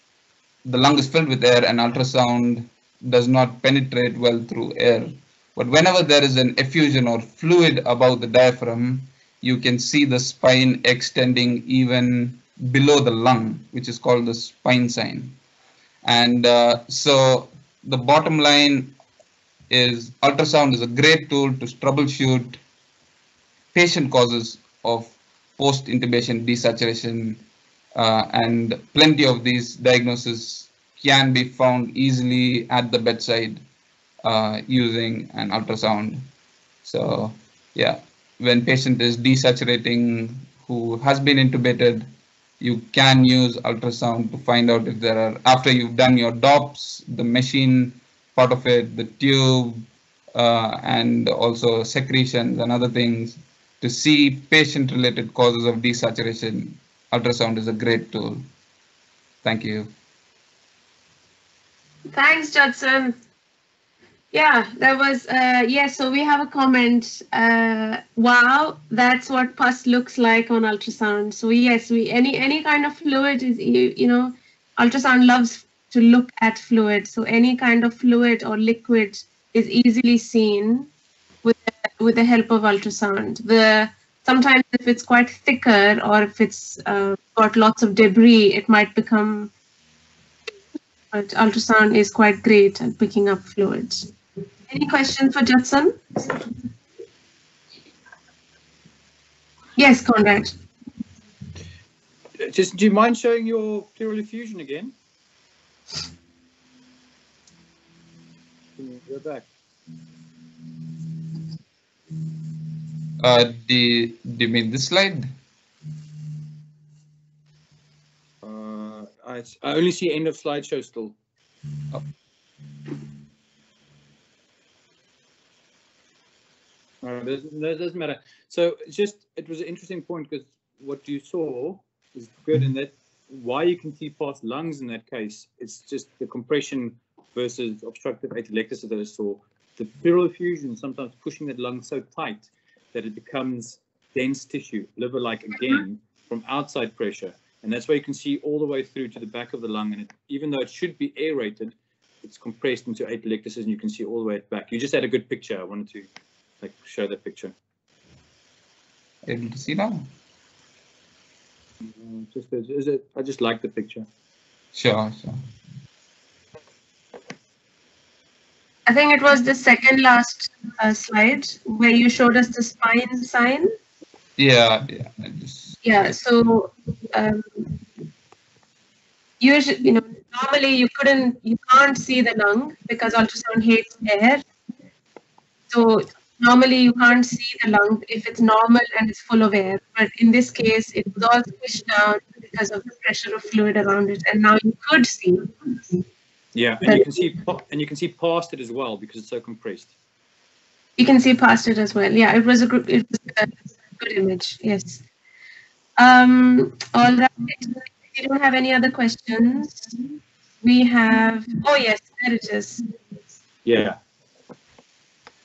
the lung is filled with air and ultrasound does not penetrate well through air. But whenever there is an effusion or fluid above the diaphragm, you can see the spine extending even below the lung, which is called the spine sign. And uh, so the bottom line is ultrasound is a great tool to troubleshoot patient causes of post-intubation desaturation uh, and plenty of these diagnoses can be found easily at the bedside uh, using an ultrasound. So yeah, when patient is desaturating who has been intubated, you can use ultrasound to find out if there are, after you've done your DOPS, the machine part of it, the tube, uh, and also secretions and other things to see patient related causes of desaturation. Ultrasound is a great tool. Thank you. Thanks, Judson. Yeah, there was, uh, yes, yeah, so we have a comment. Uh, wow, that's what pus looks like on ultrasound. So yes, we any any kind of fluid is, you, you know, ultrasound loves to look at fluid. So any kind of fluid or liquid is easily seen with, with the help of ultrasound. The Sometimes if it's quite thicker or if it's uh, got lots of debris, it might become, but ultrasound is quite great at picking up fluids. Any question for Judson? Yes, Conrad. Just do you mind showing your pleural effusion again? You go back? Uh, do, do you mean this slide? Uh, I, I only see end of slideshow still. Uh, doesn't, that doesn't matter. So just it was an interesting point because what you saw is good, and that why you can see past lungs in that case. It's just the compression versus obstructive atelectasis that I saw. The pleural effusion sometimes pushing that lung so tight that it becomes dense tissue, liver-like again, from outside pressure. And that's why you can see all the way through to the back of the lung. And it, even though it should be aerated, it's compressed into atelectasis and you can see all the way back. You just had a good picture. I wanted to like show the picture. Able to see now? Uh, just is, is it? I just like the picture. Sure, sure. I think it was the second last uh, slide where you showed us the spine sign. Yeah, yeah. Just, Yeah, so um, usually, you know, normally you couldn't, you can't see the lung because ultrasound hates air. So normally you can't see the lung if it's normal and it's full of air. But in this case, it was all pushed down because of the pressure of fluid around it, and now you could see. Yeah, and you can see and you can see past it as well because it's so compressed. You can see past it as well. Yeah, it was a good, it was a good image. Yes. Um, all right. If you don't have any other questions, we have. Oh yes, there it is. Yeah,